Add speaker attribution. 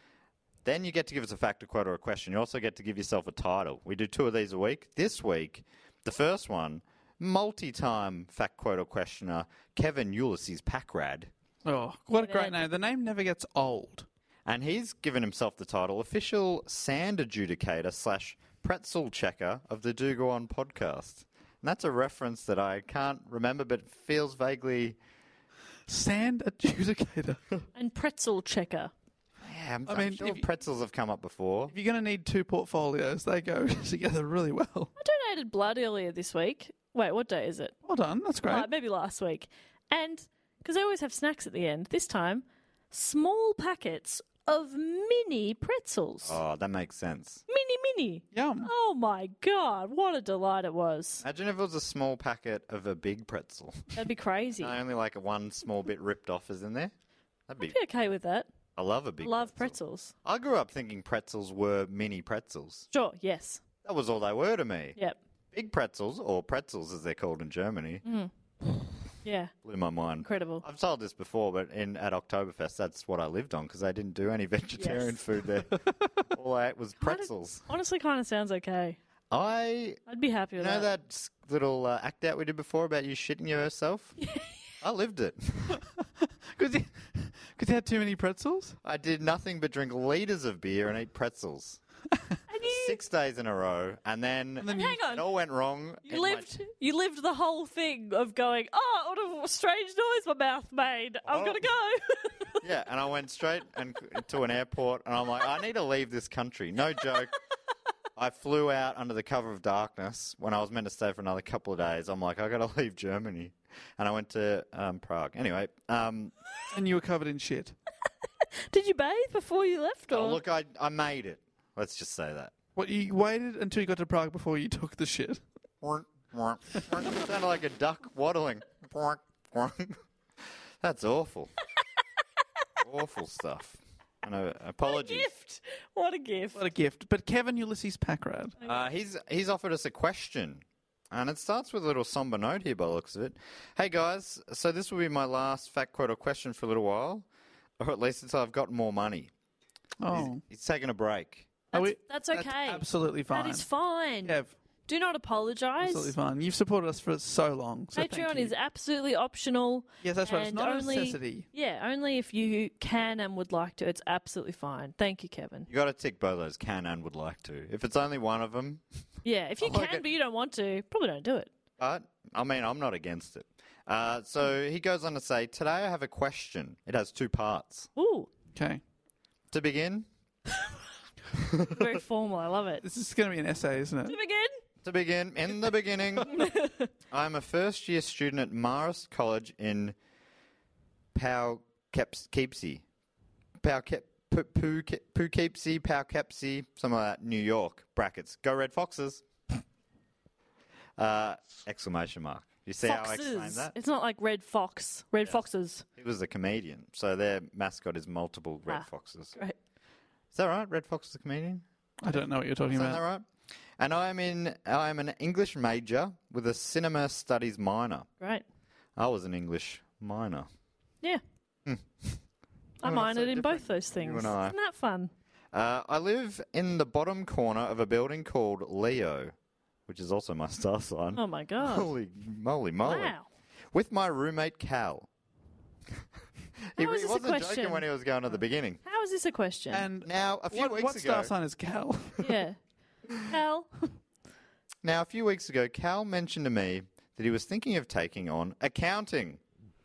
Speaker 1: then you get to give us a fact, a quote, or a question. You also get to give yourself a title. We do two of these a week. This week, the first one, multi time fact, quote, or questioner, Kevin Ulysses Packrad.
Speaker 2: Oh, what a great name. The name never gets old.
Speaker 1: And he's given himself the title official sand adjudicator slash pretzel checker of the Do Go On podcast. And that's a reference that I can't remember, but feels vaguely.
Speaker 2: Sand adjudicator.
Speaker 3: And pretzel checker.
Speaker 1: Yeah, I'm,
Speaker 2: I
Speaker 1: I
Speaker 2: mean,
Speaker 1: mean, sure
Speaker 2: if you-
Speaker 1: pretzels have come up before.
Speaker 2: If you're going to need two portfolios, they go together really well.
Speaker 3: I donated blood earlier this week. Wait, what day is it?
Speaker 2: Well done. That's great.
Speaker 3: Right, maybe last week. And because they always have snacks at the end, this time, small packets of mini pretzels.
Speaker 1: Oh, that makes sense.
Speaker 3: Mini, mini.
Speaker 2: Yum.
Speaker 3: Oh my God, what a delight it was.
Speaker 1: Imagine if it was a small packet of a big pretzel.
Speaker 3: That'd be crazy.
Speaker 1: I only like one small bit ripped off is in there. That'd be.
Speaker 3: I'd be okay with that.
Speaker 1: I love a big.
Speaker 3: Love pretzels.
Speaker 1: I grew up thinking pretzels were mini pretzels.
Speaker 3: Sure, yes.
Speaker 1: That was all they were to me.
Speaker 3: Yep.
Speaker 1: Big pretzels, or pretzels as they're called in Germany,
Speaker 3: Yeah,
Speaker 1: blew my mind.
Speaker 3: incredible.
Speaker 1: I've told this before, but in at Oktoberfest, that's what I lived on because they didn't do any vegetarian
Speaker 3: Yes.
Speaker 1: food there. All I ate was pretzels.
Speaker 3: Honestly, kind of sounds okay.
Speaker 1: I
Speaker 3: I'd be happy
Speaker 1: you
Speaker 3: with
Speaker 1: know
Speaker 3: that.
Speaker 1: that s- little uh, act out we did before about you shitting yourself. I lived it.
Speaker 2: Because you, 'cause you had too many pretzels?
Speaker 1: I did nothing but drink liters of beer and eat pretzels six days in a row, and then,
Speaker 2: then
Speaker 3: you- Hang on.
Speaker 1: it all went wrong.
Speaker 3: You
Speaker 1: in my
Speaker 3: lived, you lived the whole thing of going, oh, what a strange noise my mouth made. I've
Speaker 1: Oh.
Speaker 3: got to go.
Speaker 1: Yeah, and I went straight and to an airport, and I'm like, I need to leave this country. No joke. I flew out under the cover of darkness when I was meant to stay for another couple of days. I'm like, I got to leave Germany, and I went to um, Prague. Anyway, um,
Speaker 2: And you were covered in shit.
Speaker 3: Did you bathe before you left? Or
Speaker 1: oh, look, I I made it. Let's just say that.
Speaker 2: What, you waited until you got to Prague before you took the shit?
Speaker 1: Sounded like a duck waddling. That's awful. awful stuff. And uh, apologies.
Speaker 3: gift. What a gift.
Speaker 2: What a gift. But Kevin Ulysses Packrad.
Speaker 1: Uh, he's he's offered us a question, and it starts with a little somber note here by the looks of it. Hey guys, so this will be my last fact quote or question for a little while, or at least until I've got more money.
Speaker 2: Oh.
Speaker 1: He's taking a break.
Speaker 2: Are
Speaker 3: That's,
Speaker 2: we-
Speaker 3: that's okay.
Speaker 2: absolutely fine.
Speaker 3: That is fine.
Speaker 2: Kev,
Speaker 3: Do not apologise.
Speaker 2: absolutely fine. You've supported us for so long. So thank
Speaker 3: Patreon
Speaker 2: you.
Speaker 3: is absolutely optional.
Speaker 2: Yes, that's right. It's
Speaker 3: and
Speaker 2: not a
Speaker 3: only,
Speaker 2: necessity.
Speaker 3: Yeah, only if you can and would like to. It's absolutely fine. Thank you, Kevin.
Speaker 1: You got to tick both those can and would like to. If it's only one of them,
Speaker 3: Yeah, if you
Speaker 1: like
Speaker 3: can
Speaker 1: it.
Speaker 3: but you don't want to, probably don't do it.
Speaker 1: But I mean, I'm not against it. Uh, so he goes on to say, today I have a question. It has two parts.
Speaker 3: Ooh,
Speaker 2: Okay.
Speaker 1: To begin,
Speaker 3: very formal. I love it.
Speaker 2: This is going to be an essay, isn't it?
Speaker 3: Tim again.
Speaker 1: To begin, in the beginning, I'm a first year student at Marist College in Poughkeepsie. Poughke- Pou- Pou- Poughkeepsie, Poughkeepsie, some of that, New York, brackets. Go Red Foxes! Uh, exclamation mark. You see how I explained
Speaker 3: Foxes.
Speaker 1: that?
Speaker 3: It's not like red fox. Red foxes.
Speaker 1: He was a comedian, so their mascot is multiple red foxes.
Speaker 3: Great.
Speaker 1: Is that right? Red Fox is a comedian?
Speaker 2: I don't know what you're talking
Speaker 1: Is
Speaker 2: about.
Speaker 1: that right? And I am in I am an English major with a cinema studies minor.
Speaker 3: Great.
Speaker 1: I was an English minor.
Speaker 3: Yeah. I
Speaker 1: Oh, that's
Speaker 3: minored
Speaker 1: so
Speaker 3: in
Speaker 1: different,
Speaker 3: both those
Speaker 1: you
Speaker 3: things.
Speaker 1: and I.
Speaker 3: Isn't that fun?
Speaker 1: Uh, I live in the bottom corner of a building called Leo, which is also my star sign.
Speaker 3: Oh my God.
Speaker 1: Holy moly moly!
Speaker 3: Wow.
Speaker 1: With my roommate Cal.
Speaker 3: How
Speaker 1: he re-
Speaker 3: is Oh, this a
Speaker 1: wasn't
Speaker 3: question?
Speaker 1: joking when he was going at the beginning.
Speaker 3: How is this a question?
Speaker 2: And
Speaker 1: Now, a few
Speaker 2: what,
Speaker 1: weeks
Speaker 2: what
Speaker 1: ago,
Speaker 2: star sign is Cal?
Speaker 3: yeah. Hell.
Speaker 1: now a few weeks ago, Cal mentioned to me that he was thinking of taking on accounting